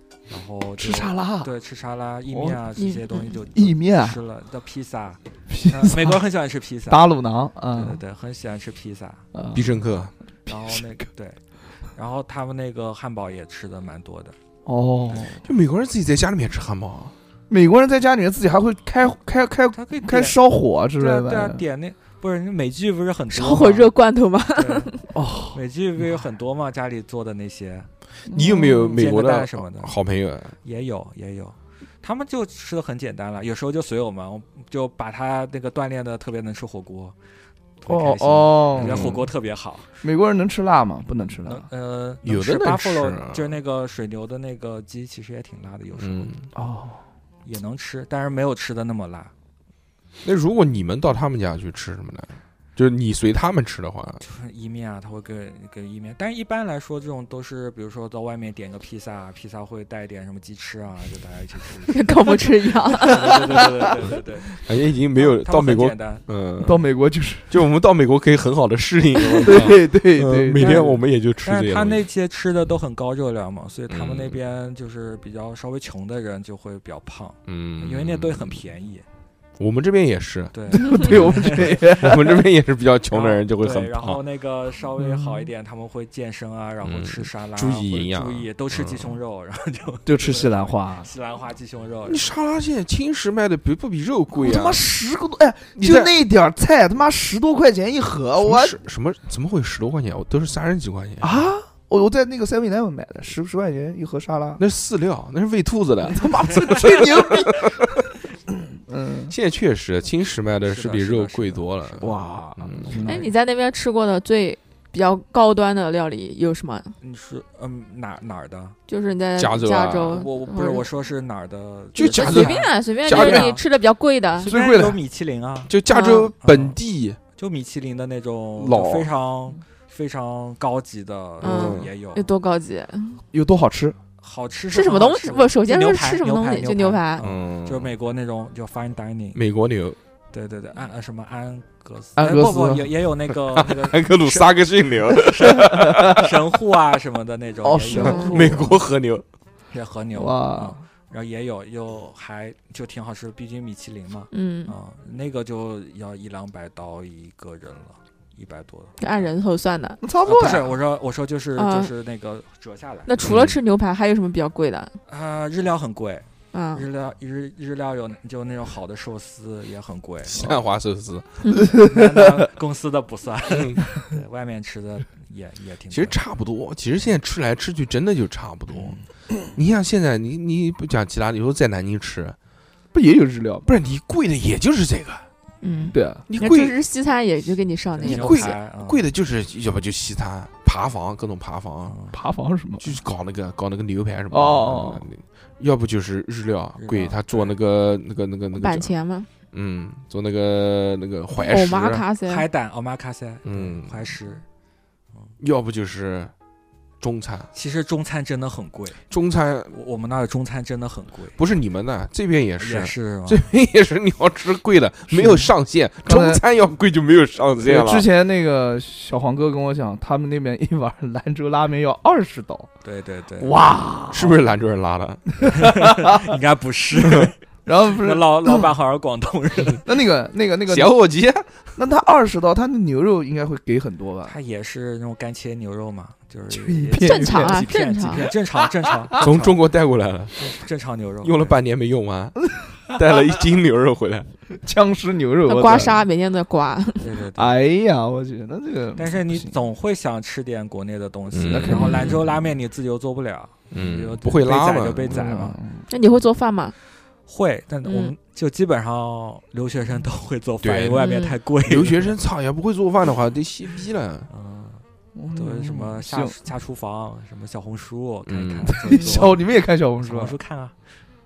然后就吃沙拉，对吃沙拉意面啊、这意些东西就哦意面啊，吃了，叫披萨，披呃萨美国人很喜欢吃披萨， 打卤囊，对对嗯，对，很喜欢吃披萨，嗯必胜客，然后那个对，然后他们那个汉堡也吃的蛮多的，哦，就美国人自己在家里面吃汉堡啊，美国人在家里面自己还会开开开他可以开点烧火之类对啊对啊，的，点那不是那美剧不是很烧多火吗热罐头吗？对哦，美剧不是有很多嘛，家里做的那些你有没有嗯美国煎个的蛋什么的好朋友啊？也有也有，他们就吃的很简单了，有时候就随我们，我就把他那个锻炼的特别能吃火锅，特别哦开心，哦感觉嗯火锅特别好。美国人能吃辣吗？不能吃辣能呃，啊有的能巴夫罗吃啊就是那个水牛的那个鸡，其实也挺辣的，有时候、嗯，哦。也能吃，但是没有吃的那么辣，那如果你们到他们家去吃什么呢？就是你随他们吃的话，就是意面啊，他会给给意面，但是一般来说，这种都是比如说到外面点个披萨啊，披萨会带一点什么鸡翅啊，就大家一起吃一吃。跟高不吃一 样，对对对对对对，感哎觉已经 没有到他们美很国简，单，嗯，到美国就是，就我们到美国可以很好的适应。我对靠对对呃对，每天我们也就吃但这是些他东那西。些吃的都很高热量嘛，所以他们那嗯边就是比较稍微穷的人就会比较胖，嗯，因为那都很便宜。我们这边也是，对，对我们这边我们这边也是比较穷的人就会对很然后胖，那个稍微好一嗯点，他们会健身啊，然后嗯吃沙拉，注意或者营养注意都吃鸡嗯胸肉，然后就就吃西兰花，西兰花鸡胸肉你。沙拉现在轻食卖的比不比肉贵我啊？他妈十个多，哎，你就在那点儿菜，他妈十多块钱一盒，什我么十什么怎么会十多块钱？我都是三十几块钱！啊，我我在那个 Seven Eleven 买的，十十块钱一盒沙拉，那是饲料，那是喂兔子的你。他妈吹吹牛逼！嗯， 现在确实轻食卖的是的比是的肉是贵的多了是。的哇嗯，哎，你在那边吃过的最比较高端的料理有什么？你是嗯哪哪儿的？就是你在加州啊州我我不是我说是哪儿的？就就是加州嗯随便啊随便，加就州是你啊吃的比较贵的，随最便贵的有米其林啊，就加州本地，就米其林的那种老就非常非常高级的嗯也有有，多高级？有多好吃？好吃吃什么很好东西？吃不，首先就说牛排吃什么东西？就牛排。嗯，就是美国那种就 fine dining，美国 牛，对对对，安呃什么安格斯，安哎格不不斯也也有 那个那个安格鲁萨克逊 牛，神户啊什么的那种哦也有，神 户美国和牛，也和牛哇啊，然后也有又还就挺好吃，毕竟米其林嘛，嗯，啊，那个就要一两百刀一个人了，一百多了。就按人头算的。差啊、不多不是，呀。我说我说就是、哦啊就是那个折下来那除了吃牛排，还有什么比较贵的？啊、日料很贵，啊，日料日日料有就那种好的寿司也很贵，哦西兰花寿司。嗯那那公司的 不算，对外面吃的也也挺贵。其实差不多，其实现在吃来吃去真的就差不多。嗯你像现在你你不讲其他，你说在南京吃，不也有日料吗？不是你贵的也就是这个，嗯，对啊，你那就贵是西餐也就给你上那对个牛贵排啊贵的就是要不就西餐、扒房各种扒房，嗯爬房是什么？就是搞那个搞那个牛排什么的。哦哦要不就是日料啊日料贵，他做那个那个那个那个板叫前嘛，嗯，做那个那个怀欧石，玛卡塞，海胆、哦奥马卡塞、嗯怀石。要不就是中餐。其实中餐真的很贵，中餐我我们那儿的中餐真的很贵，不是你们的，这边也也是，是嗯吗这边也是你要吃贵的，是没有上限。刚才中餐要贵就没有上限了。之前那个小黄哥跟我讲，他们那边一碗兰州拉面要二十刀，对对对，哇！是不是兰州人拉的？应该不 是，然后不那是老老板好像是广东人，那那个那个那个，小伙计，那他二十刀，他的牛肉应该会给很多吧？ 他也是那种干切牛肉嘛，就是就一也片正常啊几正片常几片正常正常，从中国带过来了，正常牛肉用了半年没用完，带了一斤牛肉回来。僵尸牛肉，那我刮操！痧每天都在刮。 对对对。哎呀，我去，那这个，但是你不行总会想吃点国内的东西，嗯那肯定然后兰州拉面你自己又做不了，嗯就，不会拉被宰嘛就？被宰嘛。嗯那你会做饭吗？会，但嗯我们就基本上留学生都会做饭，对因为外面太贵。留学生操，要不会做饭的话，得歇逼了。嗯，都是什么嗯下啊行下厨房，什么小红书看一嗯看，做 一做小，你们也看小红小书红啊？书看啊。